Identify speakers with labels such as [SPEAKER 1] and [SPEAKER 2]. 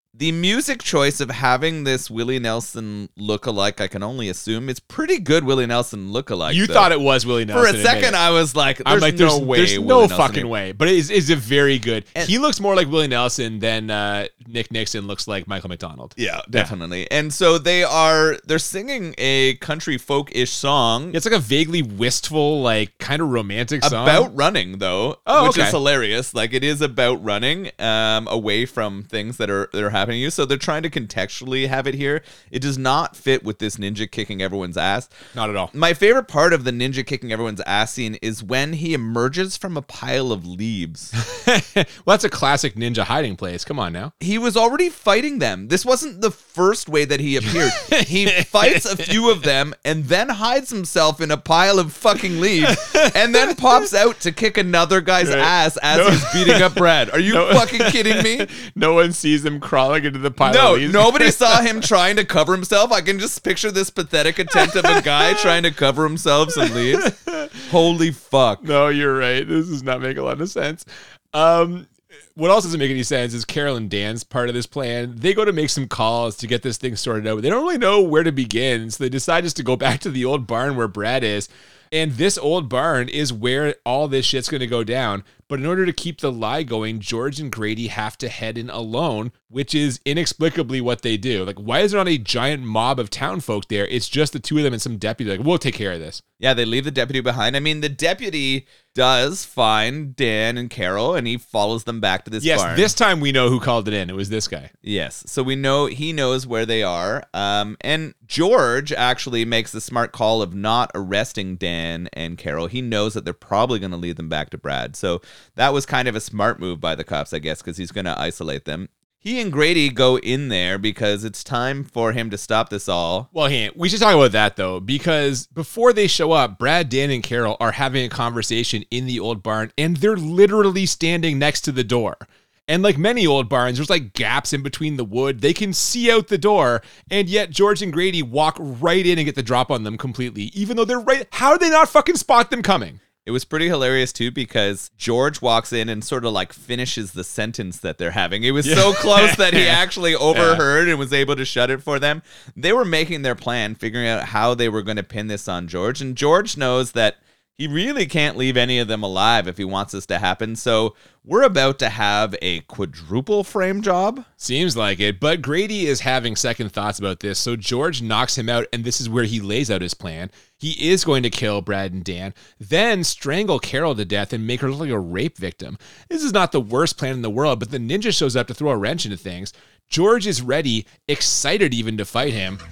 [SPEAKER 1] The music choice of having this Willie Nelson look-alike, I can only assume, it's pretty good Willie Nelson look-alike.
[SPEAKER 2] You
[SPEAKER 1] though.
[SPEAKER 2] thought it was Willie Nelson.
[SPEAKER 1] for a second. I was like, "There's
[SPEAKER 2] I'm like,
[SPEAKER 1] no way,
[SPEAKER 2] there's
[SPEAKER 1] Willie
[SPEAKER 2] no
[SPEAKER 1] Nelson
[SPEAKER 2] fucking
[SPEAKER 1] here."
[SPEAKER 2] way. But it is, is a very good.
[SPEAKER 1] And-
[SPEAKER 2] he looks more like Willie Nelson than uh, Nick Nixon looks like Michael McDonald.
[SPEAKER 1] Yeah, definitely. And so they are they're singing a country folk-ish song
[SPEAKER 2] It's like a vaguely wistful, like kind of romantic song.
[SPEAKER 1] about running though,
[SPEAKER 2] Oh,
[SPEAKER 1] which
[SPEAKER 2] okay.
[SPEAKER 1] is hilarious. Like it is about running um away from things that are that are happening to you. So they're trying to contextually have it here. It does not fit with this ninja kicking everyone's ass.
[SPEAKER 2] Not at all.
[SPEAKER 1] My favorite part of the ninja kicking everyone's ass scene is when he emerges from a pile of leaves.
[SPEAKER 2] well, that's a classic ninja hiding place. Come on now.
[SPEAKER 1] he was already fighting them. This wasn't the first way that he appeared. he fights a few of them and then hides himself in a pile of fucking leaves and then pops out to kick another guy's
[SPEAKER 2] Right.
[SPEAKER 1] ass as
[SPEAKER 2] No.
[SPEAKER 1] he's beating up Brad. Are you
[SPEAKER 2] No.
[SPEAKER 1] fucking kidding me?
[SPEAKER 2] no one sees him crawling into the pile.
[SPEAKER 1] No,
[SPEAKER 2] of leaves.
[SPEAKER 1] nobody saw him trying to cover himself. I can just picture this pathetic attempt of a guy trying to cover himself some leaves. Holy fuck.
[SPEAKER 2] No, you're right. This does not make a lot of sense. Um, what else doesn't make any sense is Carol and Dan's part of this plan. They go to make some calls to get this thing sorted out, but they don't really know where to begin. So they decide just to go back to the old barn where Brad is. And this old barn is where all this shit's going to go down. But in order to keep the lie going, George and Grady have to head in alone, which is inexplicably what they do. Like, why is there not a giant mob of town folk there? It's just the two of them and some deputy. Like, we'll take care of this.
[SPEAKER 1] Yeah, they leave the deputy behind. I mean, the deputy does find Dan and Carol and he follows them back to this
[SPEAKER 2] Yes,
[SPEAKER 1] barn.
[SPEAKER 2] this time we know who called it in. It was this guy.
[SPEAKER 1] Yes. So we know he knows where they are. Um, and George actually makes the smart call of not arresting Dan and Carol. He knows that they're probably going to lead them back to Brad. So that was kind of a smart move by the cops, I guess, because he's going to isolate them. He and Grady go in there because it's time for him to stop this all.
[SPEAKER 2] Well, hey, we should talk about that though, because before they show up, Brad, Dan, and Carol are having a conversation in the old barn, and they're literally standing next to the door. And like many old barns, there's like gaps in between the wood. They can see out the door, and yet George and Grady walk right in and get the drop on them completely, even though they're right. How do they not fucking spot them coming?
[SPEAKER 1] It was pretty hilarious too because George walks in and sort of like finishes the sentence that they're having. It was so close that he actually overheard and was able to shut it for them. They were making their plan, figuring out how they were going to pin this on George. And George knows that he really can't leave any of them alive if he wants this to happen. So we're about to have a quadruple frame job.
[SPEAKER 2] Seems like it, but Grady is having second thoughts about this, so George knocks him out, and this is where he lays out his plan. He is going to kill Brad and Dan, then strangle Carol to death and make her look like a rape victim. This is not the worst plan in the world, but the ninja shows up to throw a wrench into things. George is ready, excited even to fight him.